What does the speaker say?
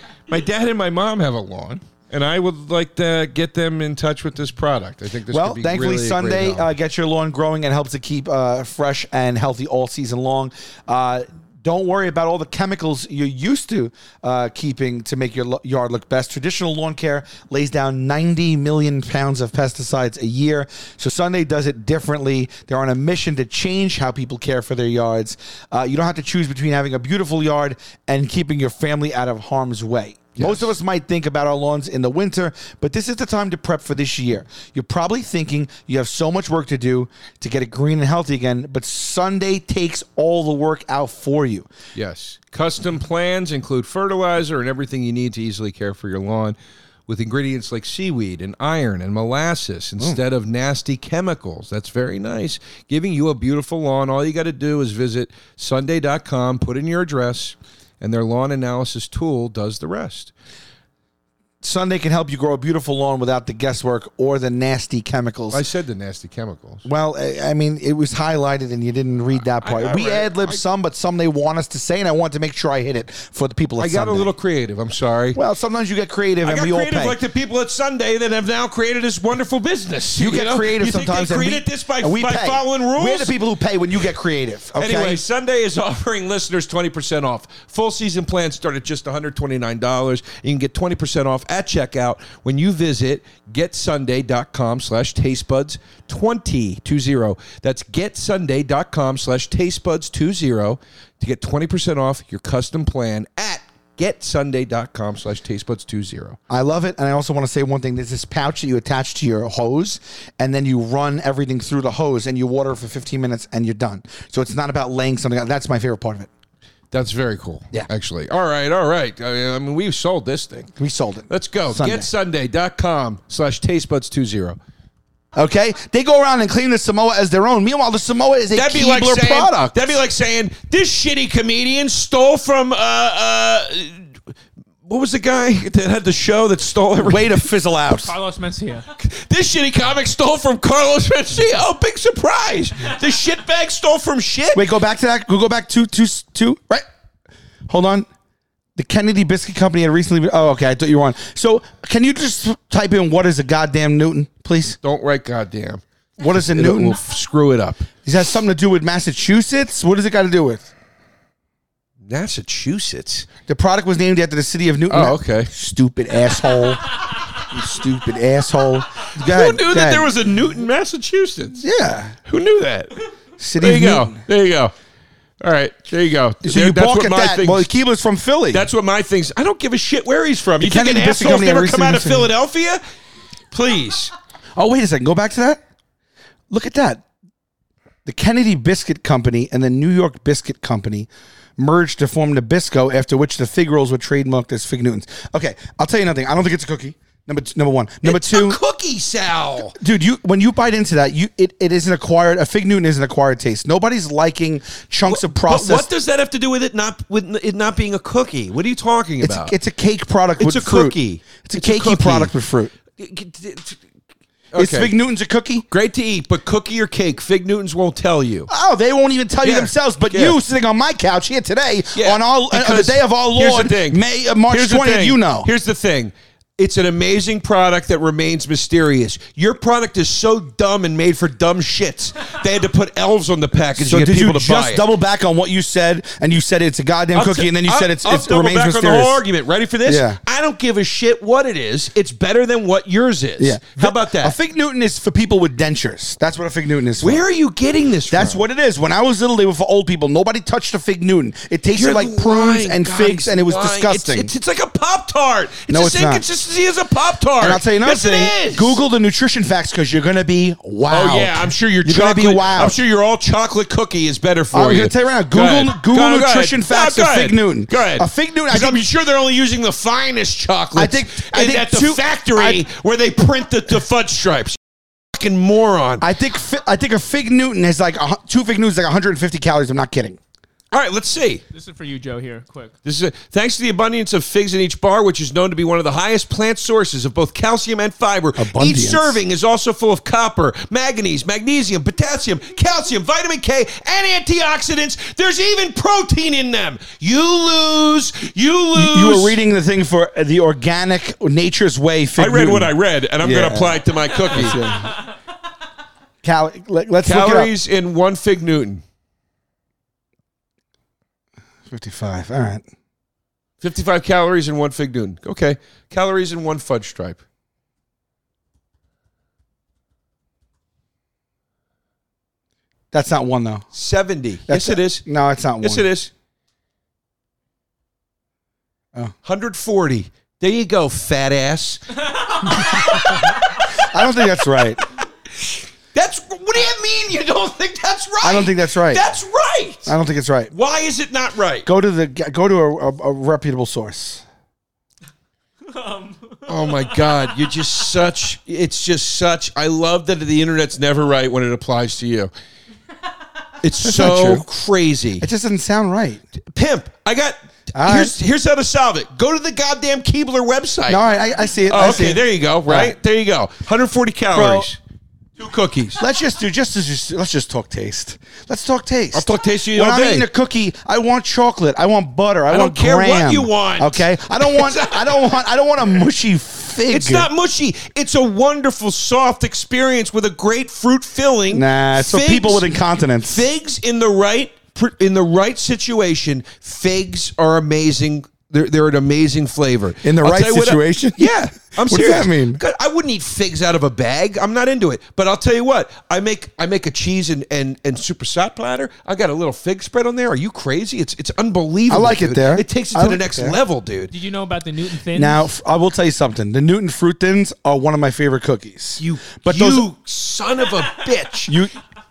my dad and my mom have a lawn, and I would like to get them in touch with this product. I think this well, could be thankfully, really a great Sunday help. uh, gets your lawn growing and helps it keep uh, fresh and healthy all season long. Uh, don't worry about all the chemicals you're used to uh, keeping to make your lo- yard look best. Traditional lawn care lays down 90 million pounds of pesticides a year. So Sunday does it differently. They're on a mission to change how people care for their yards. Uh, you don't have to choose between having a beautiful yard and keeping your family out of harm's way. Most of us might think about our lawns in the winter, but this is the time to prep for this year. You're probably thinking you have so much work to do to get it green and healthy again, but Sunday takes all the work out for you. Yes. Custom plans include fertilizer and everything you need to easily care for your lawn with ingredients like seaweed and iron and molasses instead of nasty chemicals. That's very nice. Giving you a beautiful lawn. All you got to do is visit sunday.com, put in your address, and their lawn analysis tool does the rest. Sunday can help you grow a beautiful lawn without the guesswork or the nasty chemicals. I said the nasty chemicals. well, I I mean, it was highlighted and you didn't read that part. I- I we read- ad lib some, but some they want us to say, and I want to make sure I hit it for the people. At I got a Sunday. little creative. I'm sorry. Well, sometimes you get creative, I and got we all creative pay. like the people at Sunday that have now created this wonderful business. you get know? creative you think sometimes. They and we- created this by, and we by pay. following rules. We're the people who pay when you get creative. Okay? Anyway, Sunday is offering listeners 20% off. Full season plans start at just $129. You can get 20% off at checkout when you visit getsunday.com slash tastebuds20. 20. That's getsunday.com slash tastebuds20 to get 20% off your custom plan at getsunday.com slash tastebuds20. I love it. And I also want to say one thing. There's this pouch that you attach to your hose, and then you run everything through the hose and you water for 15 minutes and you're done. So it's not about laying something out. That's my favorite part of it. That's very cool. Yeah. Actually. All right. All right. I I mean, we've sold this thing. We sold it. Let's go. Sunday. Getsunday.com slash tastebuds20. Okay? They go around and clean the Samoa as their own. Meanwhile, the Samoa is a That'd be Keebler like saying, product. That'd be like saying this shitty comedian stole from uh, uh, what was the guy that had the show that stole every? Way to fizzle out. Carlos Mencia. This shitty comic stole from Carlos Mencia. Oh, big surprise! The shitbag stole from shit. Wait, go back to that. Go go back to two two right. Hold on. The Kennedy Biscuit Company had recently. Been, oh, okay. I thought you were on. So, can you just type in what is a goddamn Newton, please? Don't write goddamn. What is a It Newton? will f- screw it up. Is that something to do with Massachusetts? What does it got to do with? Massachusetts. The product was named after the city of Newton. Oh, okay. Stupid asshole. you stupid asshole. Go ahead, Who knew go that ahead. there was a Newton, Massachusetts? Yeah. Who knew that? City There you of go. Newton. There you go. All right. There you go. So you balk at that. Well, Keebler's from Philly. That's what my thing's. I don't give a shit where he's from. You think an Kennedy Biscuit asshole's Company never ever come out of seen this thing? Philadelphia? Please. Oh, wait a second. Go back to that. Look at that. The Kennedy Biscuit Company and the New York Biscuit Company merged to form Nabisco, after which the fig rolls were trademarked as Fig Newtons. Okay, I'll tell you nothing. I don't think it's a cookie. Number t- number one. Number two. cookie, Sal. Dude, you when you bite into that, you it, it is an acquired a fig Newton is an acquired taste. Nobody's liking chunks of processed. But what does that have to do with it not with it not being a cookie? What are you talking it's a, about? it's a cake product It's with a fruit. cookie. It's a It's a cakey cookie. product with fruit. Is okay. Fig Newton's a cookie? Great to eat, but cookie or cake, Fig Newtons won't tell you. Oh, they won't even tell you Yeah. themselves. But Yeah. you sitting on my couch here today Yeah, on all on the because day of our here's the Lord, thing. May uh, March Here's the twentieth. thing. You know, Here's the thing. It's an amazing product that remains mysterious. Your product is so dumb and made for dumb shits. They had to put elves on the package to So get did people you to buy just it. double back on what you said, and you said it's a goddamn I'll cookie, t- and then you I'll- said it's, I'll it's it double remains back mysterious. on the whole argument. Ready for this? Yeah. I don't give a shit what it is. It's better than what yours is. Yeah. How about A that? fig Newton is for people with dentures. That's what a fig Newton is. For. Where are you getting this? That's from? what it is. When I was little, they were for old people. Nobody touched a fig Newton. It tasted You're like prunes lying, and God, figs, he's and it was lying. It's- disgusting. It's, it's like a pop tart. It's No, the it's same not. consistency as a pop tart. and I'll tell you another yes, It thing. is. Google the nutrition facts because you're gonna be wow. Oh yeah, I'm sure your you're chocolate. gonna be wow. I'm sure your all chocolate cookie is better for I'm you. gonna tell you right now. Go Google ahead. Google Go- go nutrition ahead. facts No, of go fig ahead. Newton. Go ahead. A fig Newton. I Because I'm think sure they're only using the finest chocolate. I think- I think at the two- factory I- where they print the, the fudge stripes. Fucking moron. I think fi- I think a fig Newton has like a, hu- two fig Newtons like 150 calories. I'm not kidding. All right, let's see. This is for you, Joe. Here, quick. This is a, thanks to the abundance of figs in each bar, which is known to be one of the highest plant sources of both calcium and fiber. Abundance. Each serving is also full of copper, manganese, magnesium, potassium, calcium, vitamin K, and antioxidants. There's even protein in them. You lose. You You, lose. you were rereading the thing for uh, the organic Nature's Way fig. I read Newton. what I read, and I'm going Yeah. to apply it to my cookie. Cal- let, us Calories in one fig Newton. look it up. 55. All right. 55 calories in one fig Newton. Okay. Calories in one fudge stripe. That's not one though. 70. That's yes, it is. No, it's not one. Yes, it is. Oh. 140. There you go, fat ass. I don't think that's right. That's what do you mean you don't think that's right? I don't think that's right. That's right. I don't think it's right. Why is it not right? Go to the go to a, a, a reputable source. Oh my God, you're just such. It's just such. I love that the internet's never right when it applies to you. It's not so true. crazy. It just doesn't sound right. Pimp, I got. All here's here's how to solve it. Go to the goddamn Keebler website. No, all right, I, I see it. Oh, I see okay, it. there you go. Right? Right. there you go. 140 calories, two cookies. Let's just do just, just let's just talk taste. Let's talk taste. I'll talk taste to you When all I'm day. eating a cookie, I want chocolate. I want butter. I, don't want care what graham, you want. Okay. I don't want. I don't want. I don't want a mushy fig. It's not mushy. It's a wonderful, soft experience with a great fruit filling. Nah. It's for Figs- people with incontinence. figs in the right pr- in the right situation. Figs are amazing. They're, they're an amazing flavor. In the I'll right tell you what I- situation? yeah. I'm What does serious. that mean? God, I wouldn't eat figs out of a bag. I'm not into it. But I'll tell you what. I make I make a cheese and and and super sot platter. I got a little fig spread on there. Are you crazy? It's it's unbelievable. I like it dude. there. It takes it to I the like it next there. level, dude. Did you know about the Newton Thins? Now f- I will tell you something. The Newton fruit thins are one of my favorite cookies. You but you those son of a bitch. you.